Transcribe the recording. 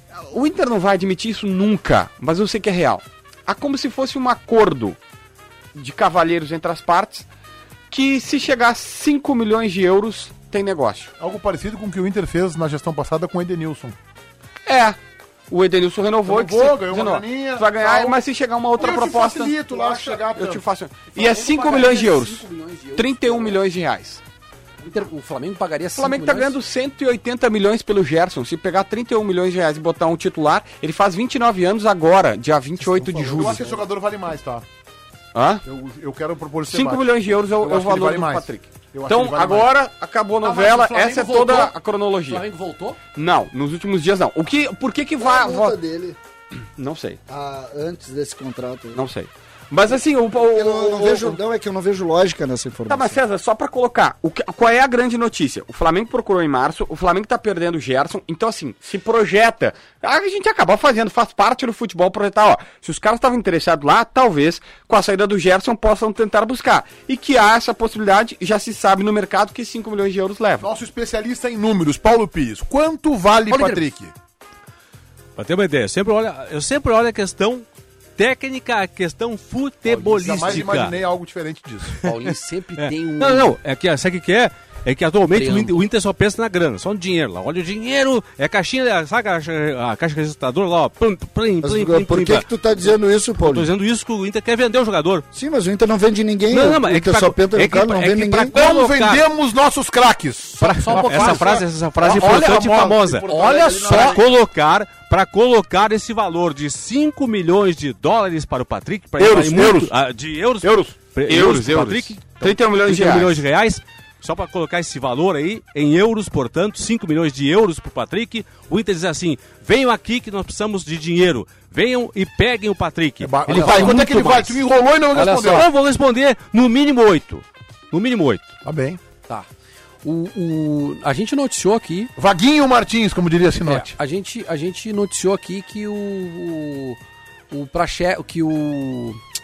o Inter não vai admitir isso nunca, mas eu sei que é real. Há como se fosse um acordo de cavalheiros entre as partes que se chegar a 5 milhões de euros tem negócio. Algo parecido com o que o Inter fez na gestão passada com o Edenilson. É. O Edenilson renovou, Renovou, e que se- ganhou uma renova. graninha, Tu vai ganhar, tal. mas se chegar uma outra Eu te proposta, facilito lá chegar eu te tanto. faço. E é 5 pagaria milhões de euros. 5 milhões de euros. 31 milhões de reais. Inter- o Flamengo pagaria O Flamengo tá ganhando 180 milhões pelo Gerson. Se pegar 31 milhões de reais e botar um titular, ele faz 29 anos agora, dia 28 de Eu julho. acho que esse jogador vale mais, tá? Hã? Eu, eu quero propor esse 5 debate. milhões de euros é Eu o, é o acho que ele valor vale do mais. Patrick. Eu acho que Então, ele vale agora acabou a Ah, mas novela, o Flamengo essa é voltou? toda a O cronologia. Flamengo voltou? Não, nos últimos dias não. O que, por que que Qual vai... a multa vo- dele Não sei, ah, antes desse contrato? aí? não sei. Mas assim, o... o, Eu não, eu não o- vejo, não, é que eu não vejo lógica nessa Tá, informação. mas César, só pra colocar, o que- qual é a grande notícia? O Flamengo procurou em março, o Flamengo tá perdendo o Gerson, então assim, se projeta. Ah, A gente acaba fazendo, faz parte do futebol projetar, ó. Se os caras estavam interessados lá, talvez, com a saída do Gerson, possam tentar buscar. E que há essa possibilidade, já se sabe no mercado que 5 milhões de euros leva. Nosso especialista em números, Paulo Pires. Quanto vale Olha, Patrick? Pra ter uma ideia, eu sempre olho, eu sempre olho a questão técnica, a questão tá futebolística. Jamais imaginei algo diferente disso. O Paulinho sempre É. tem um. Não, não, é que, sabe o que que é? É que atualmente o Triângulo. Inter, o Inter só pensa na grana, só no dinheiro lá. Olha o dinheiro, é a caixinha, sabe a caixa, a caixa registradora lá, ó. Plim, plim, Mas, plim, Igor, plim, por plim, que, pá. que tu tá dizendo isso, Tô Paulo? dizendo isso que o Inter quer vender o jogador. Sim, mas o Inter não vende ninguém. Não, não, mas o é Inter que pra- só penta é no que cara, pra- não é vende que ninguém. pra- Como Colocar. vendemos nossos craques? Só um pouco. Essa frase, essa frase é importante e famosa. Olha Olha só, para colocar, para colocar esse valor de 5 milhões de dólares para o Patrick, para Euros, ele valer muito- euros. ah, de euros, Euros. Pre- Euros, pro euros. Patrick, 31 milhões de 31 reais. milhões de reais. Só para colocar esse valor aí em euros, portanto, 5 milhões de euros para o Patrick. O Inter diz assim: venham aqui que nós precisamos de dinheiro. Venham e peguem o Patrick. Ele vai, quanto é que ele vai? Tu me enrolou e não Olha respondeu. só. Eu vou responder no mínimo 8. No mínimo 8. Tá bem. Tá. O, o- a gente noticiou aqui. Vaguinho Martins, como diria é, Sinote. a, gente, a gente noticiou aqui que o. O, o Praxé- que o.